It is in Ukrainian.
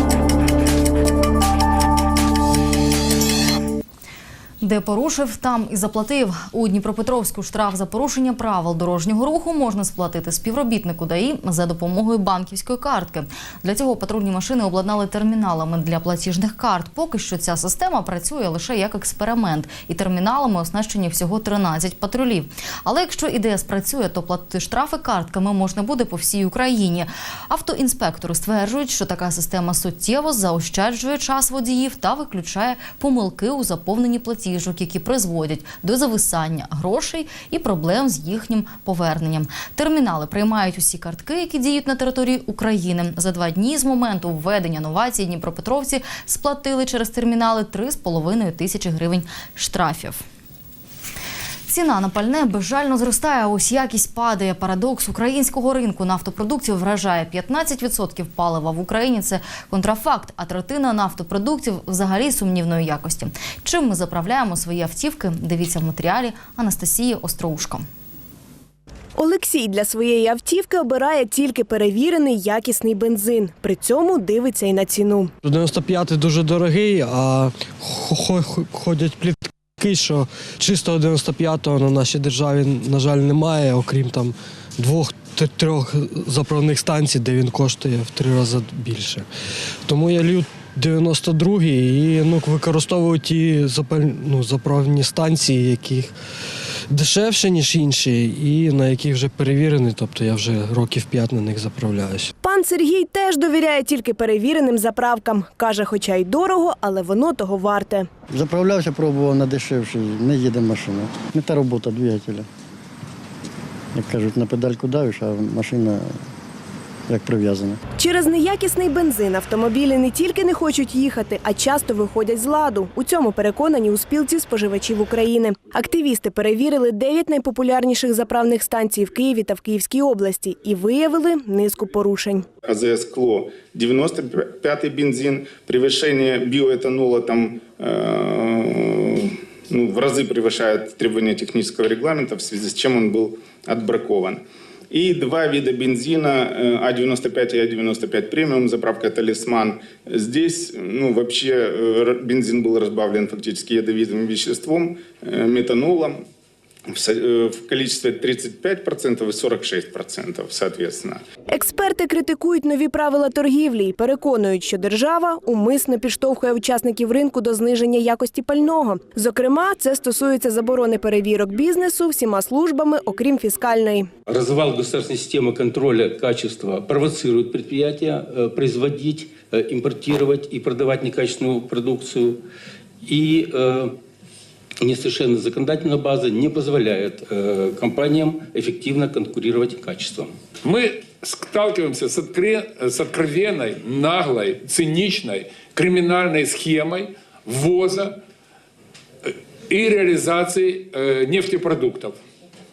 Де порушив, там і заплатив. У Дніпропетровську штраф за порушення правил дорожнього руху можна сплатити співробітнику ДАІ за допомогою банківської картки. Для цього патрульні машини обладнали терміналами для платіжних карт. Поки що ця система працює лише як експеримент, і терміналами оснащені всього 13 патрулів. Але якщо ідея спрацює, то платити штрафи картками можна буде по всій Україні. Автоінспектори стверджують, що така система суттєво заощаджує час водіїв та виключає помилки у заповненні платіжок, які призводять до зависання грошей і проблем з їхнім поверненням. Термінали приймають усі картки, які діють на території України. За два дні з моменту введення новацій Дніпропетровці сплатили через термінали 3,5 тисячі гривень штрафів. Ціна на пальне безжально зростає, а ось якість падає. Парадокс українського ринку нафтопродуктів вражає 15% палива в Україні. Це контрафакт, а третина нафтопродуктів взагалі сумнівної якості. Чим ми заправляємо свої автівки? Дивіться в матеріалі Анастасії Остроушко. Олексій для своєї автівки обирає тільки перевірений якісний бензин. При цьому дивиться й на ціну. 95 дуже дорогий, а хо- хо- ходять плітки, що чистого 95-го на нашій державі, на жаль, немає, окрім там двох-трьох заправних станцій, де він коштує в три рази більше. Тому я лью 92-й і ну, використовую ті ну, заправні станції, яких дешевше, ніж інші, і на яких вже перевірений, тобто я вже років п'ять на них заправляюсь. Пан Сергій теж довіряє тільки перевіреним заправкам. Каже, хоча й дорого, але воно того варте. Заправлявся, пробував на дешевший, не їде машина. Не та робота двигателя. Як кажуть, на педальку давиш, а машина як прив'язане. Через неякісний бензин автомобілі не тільки не хочуть їхати, а часто виходять з ладу. У цьому переконані у спілці споживачів України. Активісти перевірили 9 найпопулярніших заправних станцій в Києві та в Київській області і виявили низку порушень. АЗС «Кло» 95-й бензин, превышение біоетанола там э, ну, в рази превышает требования технічного регламенту, в связи з чим він був відбракований. И два вида бензина э, А95 и А95 премиум, заправка «Талисман». Здесь ну, вообще э, бензин был разбавлен фактически ядовитым веществом, э, метанолом. Э, в количестве 35% и 46% соответственно. Експерти критикують нові правила торгівлі і переконують, що держава умисно підштовхує учасників ринку до зниження якості пального. Зокрема, це стосується заборони перевірок бізнесу всіма службами, окрім фіскальної. Розвал державної системи контролю качества провоцирує підприємства э, производити, э, імпортувати і продавати некачественну продукцію. І несовершенная законодательная база не позволяет э, компаниям эффективно конкурировать качеством. Мы сталкиваемся с, откре... с откровенной, наглой, циничной криминальной схемой ввоза э, и реализации э, нефтепродуктов